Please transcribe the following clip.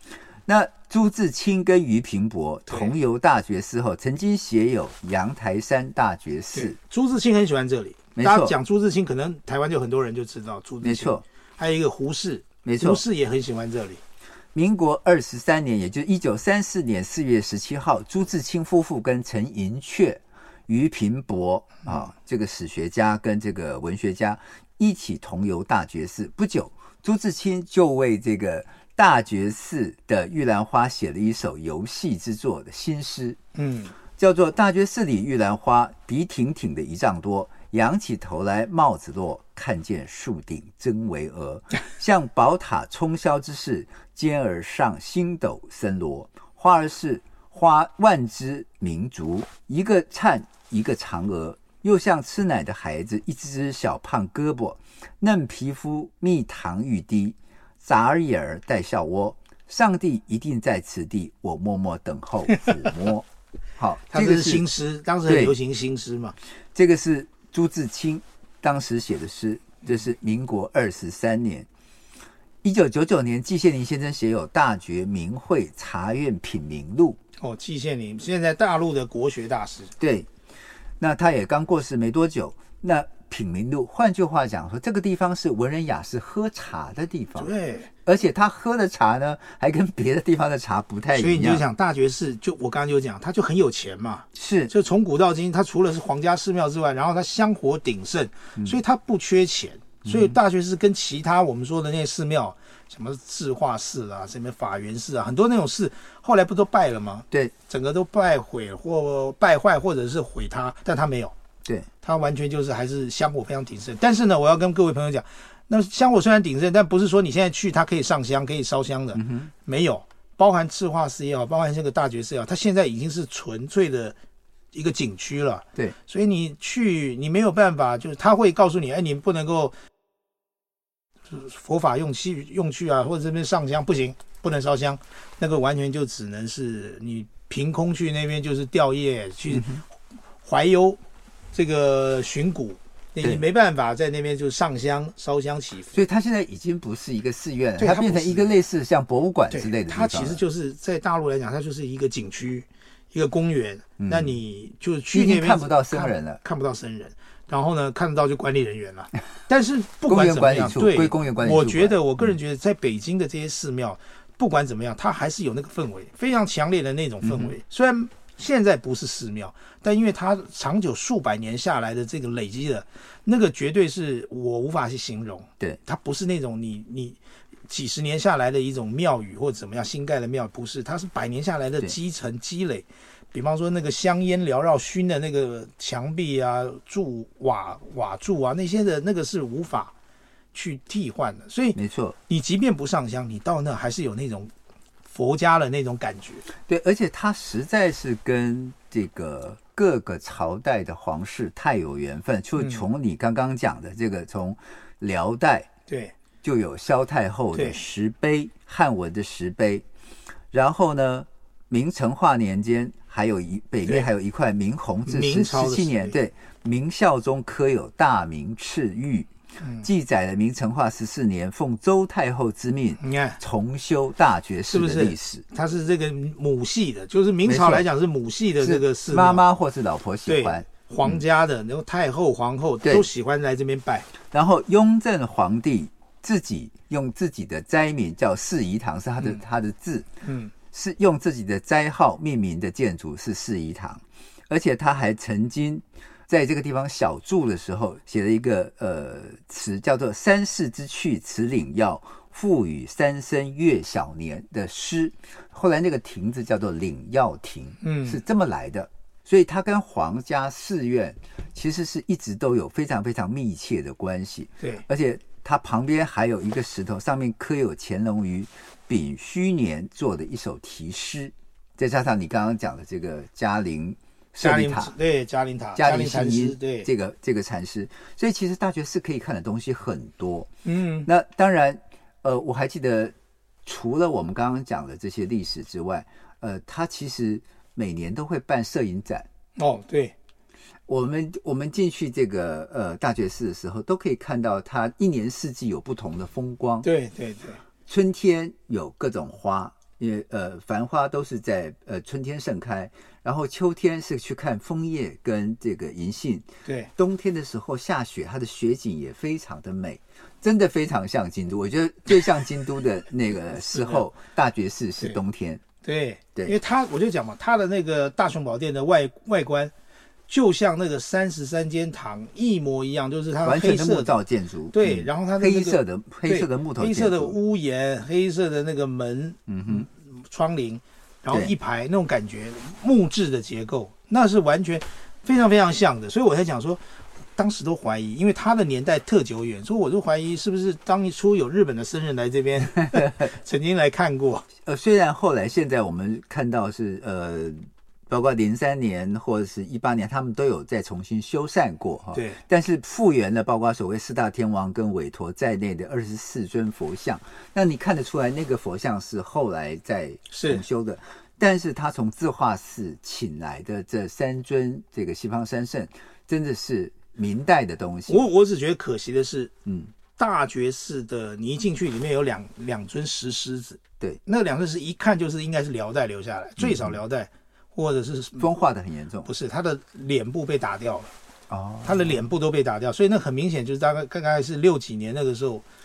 那朱自清跟俞平伯同游大觉寺后，曾经写有《阳台山大觉寺对》。朱自清很喜欢这里。没大家错讲朱自清，可能台湾就很多人就知道朱自清。没错，，还有一个胡适，没错胡适也很喜欢这里。民国二十三年，也就是一九三四年四月十七号，朱自清夫妇跟陈寅恪、俞平伯啊，这个史学家跟这个文学家一起同游大觉寺。不久，朱自清就为这个大觉寺的玉兰花写了一首游戏之作的新诗。嗯，叫做“大觉寺里玉兰花，笔挺挺的一丈多，仰起头来帽子落，看见树顶真巍峨，像宝塔冲霄之势，尖而上星斗森罗，花儿是花万枝明烛，一个灿一个嫦娥，又像吃奶的孩子，一只只小胖胳膊，嫩皮肤蜜糖欲滴，眨儿眼儿带笑窝。上帝一定在此地，我默默等候抚摸。好，他这这个是是新诗，当时很对流行新诗嘛。这个是朱自清当时写的诗，这是民国二十三年。一九九九年，季羡林先生写有《大觉明慧茶院品茗录哦，季羡林，现在大陆的国学大师。》，对，那他也刚过世没多久。那品茗录，换句话讲说，这个地方是文人雅士喝茶的地方，对，而且他喝的茶呢，还跟别的地方的茶不太一样。所以你就想大觉寺，就我刚刚就讲，他就很有钱嘛。是就从古到今，它除了是皇家寺庙之外，然后它香火鼎盛，嗯所以它不缺钱。所以大学寺跟其他我们说的那些寺庙，什么智化寺啊，什么法源寺啊，很多那种寺，后来不都败了吗？对整个都败毁或败坏，或者是毁它，但它没有，对它完全就是还是香火非常鼎盛。但是呢，我要跟各位朋友讲，那香火虽然鼎盛，但不是说你现在去它可以上香、可以烧香的，没有。包含智化寺也好，包含这个大觉寺也好，它现在已经是纯粹的一个景区了。对，所以你去，你没有办法，就是他会告诉你，哎，你不能够就是佛法用去用去啊，或者这边上香不行，不能烧香，那个完全就只能是你凭空去那边就是吊唁嗯去怀幽这个寻古，你对你没办法在那边就上香烧香祈福。所以他现在已经不是一个寺院了，对它它变不成一是个类似像博物馆对，之类的地方它了。其实就是在大陆来讲，它就是一个景区，一个公园。嗯那你就去已经那边看不到僧人了看，看不到僧人。然后呢，看得到就管理人员了。但是不公管园怎么管理样，处对，归公园管理嗯我处觉管得，我个人觉得，在北京的这些寺庙，不管怎么样，它还是有那个氛围，非常强烈的那嗯种氛围。虽然现在不是寺庙，但因为它长久数百年下来的这个累积的，那个绝对是我无法去形容。对，它不是那种你你几十年下来的一种庙宇或者怎么样新盖的庙，不是，它是百年下来的对积层积累。比方说那个香烟缭绕熏的那个墙壁啊、柱瓦瓦柱啊那些的，那个是无法去替换的。所以没错，你即便不上香，你到那还是有那种佛家的那种感觉。对，而且他实在是跟这个嗯各个朝代的皇室太有缘分，就从你刚刚讲的这个，从辽代对，就有萧太后的对石碑，汉文的石碑。然后呢，明成化年间还有一北对面还有一块明弘治明十朝的十石七年，对，明孝宗刻有大明赤玉，嗯记载了明成化十四年奉周太后之命你看重修大觉是寺不的是历史，它是这个母系的，就是明没朝错来讲是母系的这个寺庙妈妈或是老婆喜对欢。皇家的，然后太后、皇后对都喜欢来这边拜。然后雍正皇帝自己用自己的斋名叫四仪堂，是他的、他的字，嗯，是用自己的斋号命名的建筑是四仪堂，而且他还曾经在这个地方小住的时候写了一个呃词，叫做“三世之去，此岭要”。赋予三生月小年的诗，后来那个亭子叫做岭耀亭，嗯是这么来的。所以它跟皇家寺院其实是一直都有非常非常密切的关系。对，而且它旁边还有一个石头，上面刻有乾隆于丙戌年做的一首题诗，再加上你刚刚讲的这个嘉陵舍嘉利陵塔、对嘉陵塔、嘉嘉陵陵圣禅音师，对，这个这个禅师，所以其实大觉寺可以看的东西很多。嗯，那当然，呃，我还记得，除了我们刚刚讲的这些历史之外，呃，它其实每年都会办摄影展。哦，对，我们我们进去这个呃大觉寺的时候，都可以看到它一年四季有不同的风光。对对对，春天有各种花，因为呃繁花都是在呃春天盛开，然后秋天是去看枫叶跟这个银杏，对，冬天的时候下雪，它的雪景也非常的美，真的非常像京都。我觉得最像京都的那个时候，大觉寺是 对冬天。对，对因为它我就讲嘛，它的那个大雄宝殿的外外观，就像那个三十三间堂一模一样，就是它完全黑的色木造建筑，对嗯然后它的那个黑色的黑色的木头对黑建筑，色的屋檐、黑色的那个门、嗯哼，窗棂，然后对一排那种感觉，木质的结构，那是完全非常非常像的，所以我才讲说。当时都怀疑，因为它的年代特久远，所以我就怀疑是不是当初有日本的僧人来这边曾经来看过。呃，虽然后来现在我们看到是呃，包括零三年或者是一八年，他们都有再重新修缮过哈。对。但是复原了，包括所谓四大天王跟韦陀在内的二十四尊佛像，那你看得出来那个佛像是后来再是重修的。但是他从自化寺请来的这三尊这个西方三圣，真的是明代的东西。我我只觉得可惜的是，嗯，大觉寺的你一进去，里面有两两尊石狮子，对，那两尊石一看就是应该是辽代留下来，最少辽代，或者是风化的很严重不是他的脸部被打掉了，哦，他的脸部都被打掉，所以那很明显就是大概大概是六几年那个时候，